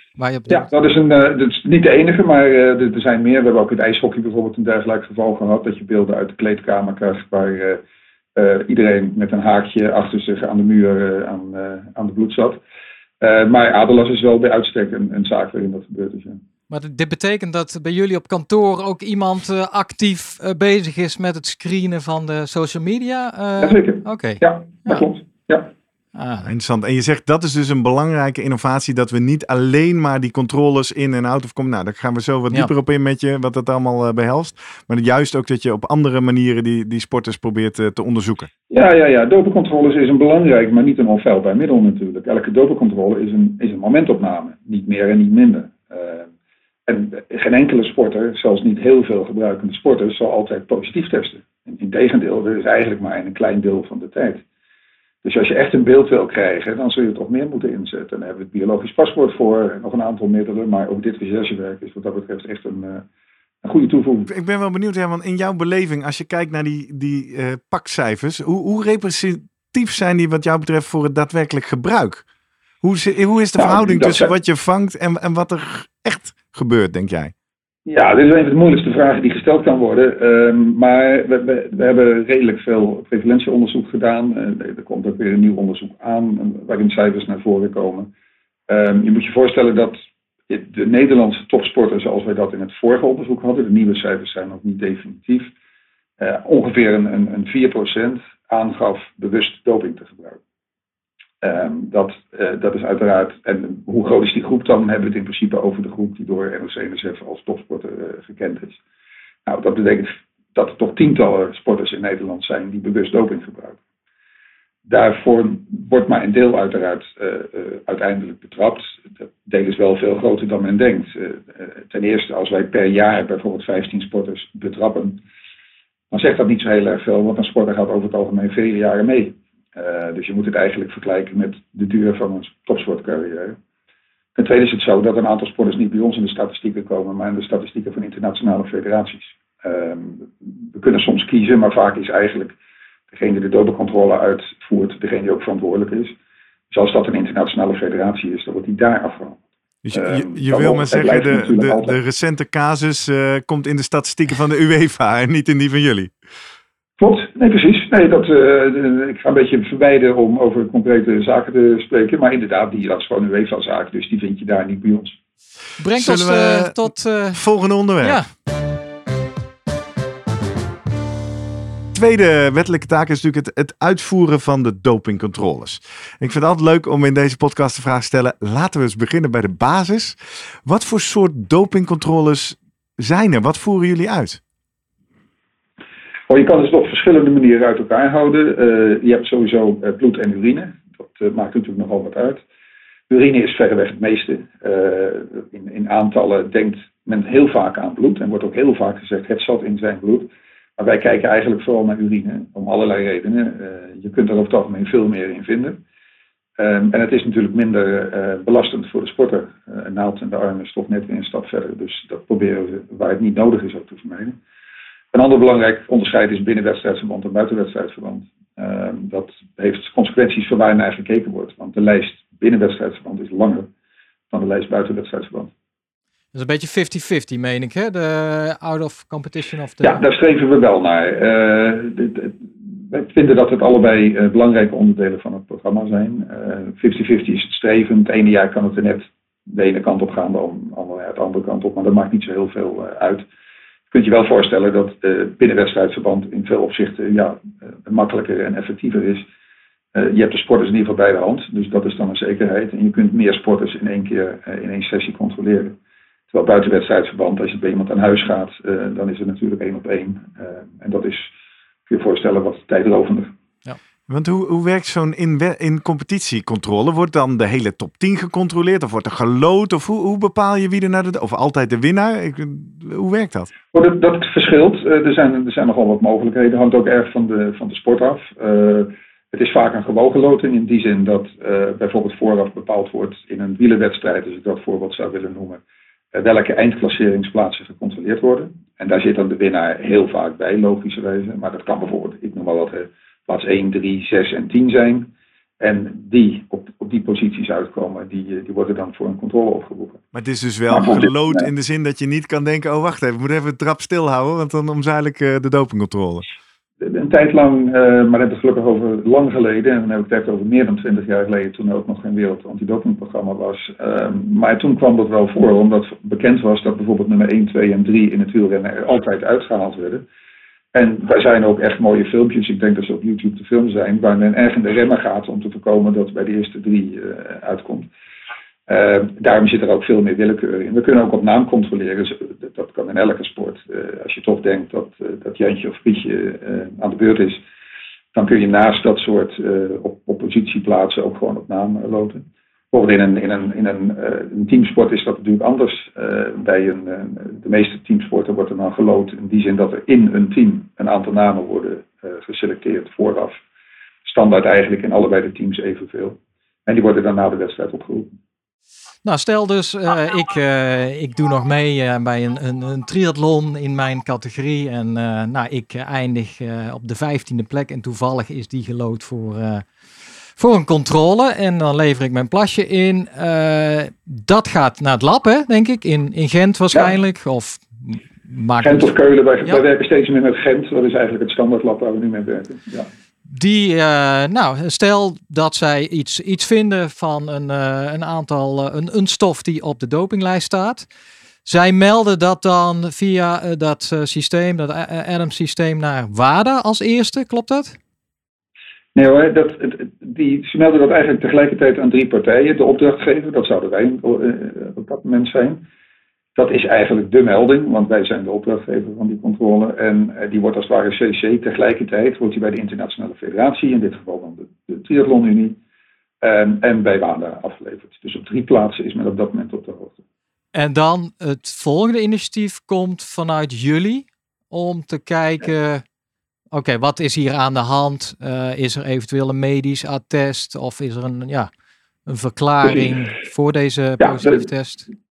Waar je op ja, dat is, een, uh, dat is niet de enige, maar uh, er zijn meer. We hebben ook in het ijshockey bijvoorbeeld een dergelijk geval gehad. Dat je beelden uit de kleedkamer krijgt waar iedereen met een haakje achter zich aan de muur aan, aan de bloed zat. maar Aderlas is wel bij uitstek een, een zaak waarin dat gebeurd is. Ja. Maar dit betekent dat bij jullie op kantoor ook iemand uh, actief uh, bezig is met het screenen van de social media? Uh, Jazeker. Oké. Ja, dat ja. klopt. Ja. Ah. Interessant. En je zegt dat is dus een belangrijke innovatie, dat we niet alleen maar die controles in en out of komen. Nou, daar gaan we zo wat dieper ja. op in met je, wat dat allemaal behelst. Maar juist ook dat je op andere manieren die, die sporters probeert uh, te onderzoeken. Ja, ja, ja. Dopingcontroles is een belangrijk, maar niet een onfeilbaar middel natuurlijk. Elke dopingcontrole is een, is een momentopname. Niet meer en niet minder. En geen enkele sporter, zelfs niet heel veel gebruikende sporters, zal altijd positief testen. Integendeel, dat is eigenlijk maar in een klein deel van de tijd. Dus als je echt een beeld wil krijgen, dan zul je toch meer moeten inzetten. Dan hebben we het biologisch paspoort voor, en nog een aantal middelen. Maar ook dit recherchewerk is wat dat betreft echt een, uh, een goede toevoeging. Ik ben wel benieuwd, ja, want in jouw beleving, als je kijkt naar die, die uh, pakcijfers, hoe, hoe representatief zijn die wat jou betreft voor het daadwerkelijk gebruik? Hoe, hoe is de nou, verhouding tussen wat je vangt en, en wat er echt gebeurt, denk jij? Ja, dit is een van de moeilijkste vragen die gesteld kan worden. Um, maar we, we, hebben redelijk veel prevalentieonderzoek gedaan. Uh, er komt ook weer een nieuw onderzoek aan waarin cijfers naar voren komen. Um, je moet je voorstellen dat de Nederlandse topsporters, zoals wij dat in het vorige onderzoek hadden, de nieuwe cijfers zijn nog niet definitief, uh, ongeveer een, een, een 4% aangaf bewust doping te gebruiken. Um, dat, uh, dat is uiteraard, en hoe groot is die groep dan? Hebben we het in principe over de groep die door NOC-NSF als topsporter uh, gekend is. Nou, dat betekent dat er toch tientallen sporters in Nederland zijn die bewust doping gebruiken. Daarvoor wordt maar een deel uiteraard uh, uiteindelijk betrapt. Dat deel is wel veel groter dan men denkt. ten eerste, als wij per jaar bijvoorbeeld 15 sporters betrappen, dan zegt dat niet zo heel erg veel, want een sporter gaat over het algemeen vele jaren mee. Uh, dus je moet het eigenlijk vergelijken met de duur van een topsportcarrière. Ten tweede is het zo dat een aantal sporters niet bij ons in de statistieken komen, maar in de statistieken van internationale federaties. Ehm, we kunnen soms kiezen, maar vaak is eigenlijk degene die de dopingcontrole uitvoert, degene die ook verantwoordelijk is. Dus als dat een internationale federatie is, dan wordt die daar afgehaald. Dus je, je, je ehm, wil maar zeggen, de, de, de, recente casus uh, komt in de statistieken van de UEFA en niet in die van jullie. Klopt, nee precies. Nee, dat, uh, ik ga een beetje verwijden om over concrete zaken te spreken. Maar inderdaad, die, dat is gewoon een UEFA-zaak, dus die vind je daar niet bij ons. Brengt ons uh, tot... volgende onderwerp. Ja. tweede wettelijke taak is natuurlijk het, het, uitvoeren van de dopingcontroles. Ik vind het altijd leuk om in deze podcast de vraag te stellen: laten we eens beginnen bij de basis. Wat voor soort dopingcontroles zijn er? Wat voeren jullie uit? Je kan het op verschillende manieren uit elkaar houden. Uh, je hebt sowieso uh, bloed en urine. Dat uh, maakt natuurlijk nogal wat uit. Urine is verreweg het meeste. in, in aantallen denkt men heel vaak aan bloed. En wordt ook heel vaak gezegd: het zat in zijn bloed. Maar wij kijken eigenlijk vooral naar urine, om allerlei redenen. Je kunt er over het algemeen veel meer in vinden. Um, en het is natuurlijk minder belastend voor de sporter. Een naald in de arm is toch net weer een stap verder. Dus dat proberen we, waar het niet nodig is, ook te vermijden. Een ander belangrijk onderscheid is binnenwedstrijdsverband en buitenwedstrijdsverband. Um, dat heeft consequenties voor waar naar gekeken wordt. Want de lijst binnenwedstrijdsverband is langer dan de lijst buitenwedstrijdsverband. Dat is een beetje 50-50, meen ik, hè? De out of competition of de... Ja, daar streven we wel naar. Uh, wij vinden dat het allebei uh, belangrijke onderdelen van het programma zijn. 50-50 uh, is het streven. Het ene jaar kan het er net de ene kant op gaan, dan de andere kant op. Maar dat maakt niet zo heel veel uit. Kunt je wel voorstellen dat uh, binnenwedstrijdverband in veel opzichten ja, makkelijker en effectiever is. je hebt de sporters in ieder geval bij de hand, dus dat is dan een zekerheid. En je kunt meer sporters in één keer in één sessie controleren. Terwijl buitenwedstrijdverband, als je bij iemand aan huis gaat, dan is het natuurlijk één op één. En dat is, kun je voorstellen, wat tijdrovender. Ja. Want hoe, hoe werkt zo'n in, in competitiecontrole? Wordt dan de hele top 10 gecontroleerd? Of wordt er geloot? Of hoe, hoe bepaal je wie er naar de... Of altijd de winnaar? Hoe werkt dat? Oh, dat, verschilt. Uh, er, zijn, er zijn nogal wat mogelijkheden. Hangt ook erg van de, van de sport af. het is vaak een gewogen loting in die zin dat bijvoorbeeld vooraf bepaald wordt in een wielenwedstrijd, als ik dat voorbeeld zou willen noemen eh, welke eindklasseringsplaatsen gecontroleerd worden. En daar zit dan de winnaar heel vaak bij, logischerwijze. Maar dat kan bijvoorbeeld, ik noem maar wat, plaats 1, 3, 6 en 10 zijn. En die op, op die posities uitkomen, die, eh, die worden dan voor een controle opgeroepen. Maar het is dus wel gelood in de zin dat je niet kan denken, oh wacht even, we moeten even de trap stilhouden, want dan omzeil ik uh, de dopingcontrole een tijd lang, uh, maar dat is gelukkig over lang geleden, en dan heb ik het echt over meer dan twintig jaar geleden, toen er ook nog geen wereld antidopingprogramma was. Uh, maar toen kwam dat wel voor, omdat bekend was dat bijvoorbeeld nummer 1, 2 en 3 in het wielrennen er altijd uitgehaald werden. En daar zijn ook echt mooie filmpjes, ik denk dat ze op YouTube te filmen zijn, waar men erg in de remmen gaat om te voorkomen dat bij de eerste drie uh, uitkomt. Uh, daarom zit er ook veel meer willekeur in. We kunnen ook op naam controleren. Dat kan in elke sport. Uh, als je toch denkt dat, uh, dat Jantje of Pietje aan de beurt is, dan kun je naast dat soort op, op positie plaatsen ook gewoon op naam loten. Bijvoorbeeld in een, in een, in een, een teamsport is dat natuurlijk anders. bij een, de meeste teamsporten wordt er dan geloot in die zin dat er in een team een aantal namen worden geselecteerd vooraf. Standaard eigenlijk in allebei de teams evenveel. En die worden dan na de wedstrijd opgeroepen. Nou, stel dus, ik, ik doe nog mee bij een, een, een, triathlon in mijn categorie. En nou, ik eindig op de vijftiende plek. En toevallig is die gelood voor, voor een controle. En dan lever ik mijn plasje in. dat gaat naar het lab, hè, denk ik. In, in Gent waarschijnlijk. Ja. Of Gent of Keulen. Wij, ja. wij werken steeds meer met Gent. Dat is eigenlijk het standaardlab waar we nu mee werken. Ja. Die, uh, nou, stel dat zij iets, iets vinden van een, uh, een aantal, een, een stof die op de dopinglijst staat. Zij melden dat dan via dat systeem, dat Adams systeem naar WADA als eerste, klopt dat? Nee hoor, dat, die, ze melden dat eigenlijk tegelijkertijd aan drie partijen. De opdrachtgever, dat zouden wij op dat moment zijn. Dat is eigenlijk de melding, want wij zijn de opdrachtgever van die controle. En eh, die wordt als het ware CC tegelijkertijd, wordt die bij de internationale federatie, in dit geval dan de, de Triathlonunie, en, en bij WADA afgeleverd. Dus op drie plaatsen is men op dat moment op de hoogte. En dan het volgende initiatief komt vanuit jullie om te kijken, oké, wat is hier aan de hand? Uh, is er eventueel een medisch attest of is er een, ja, een verklaring voor deze positieve test?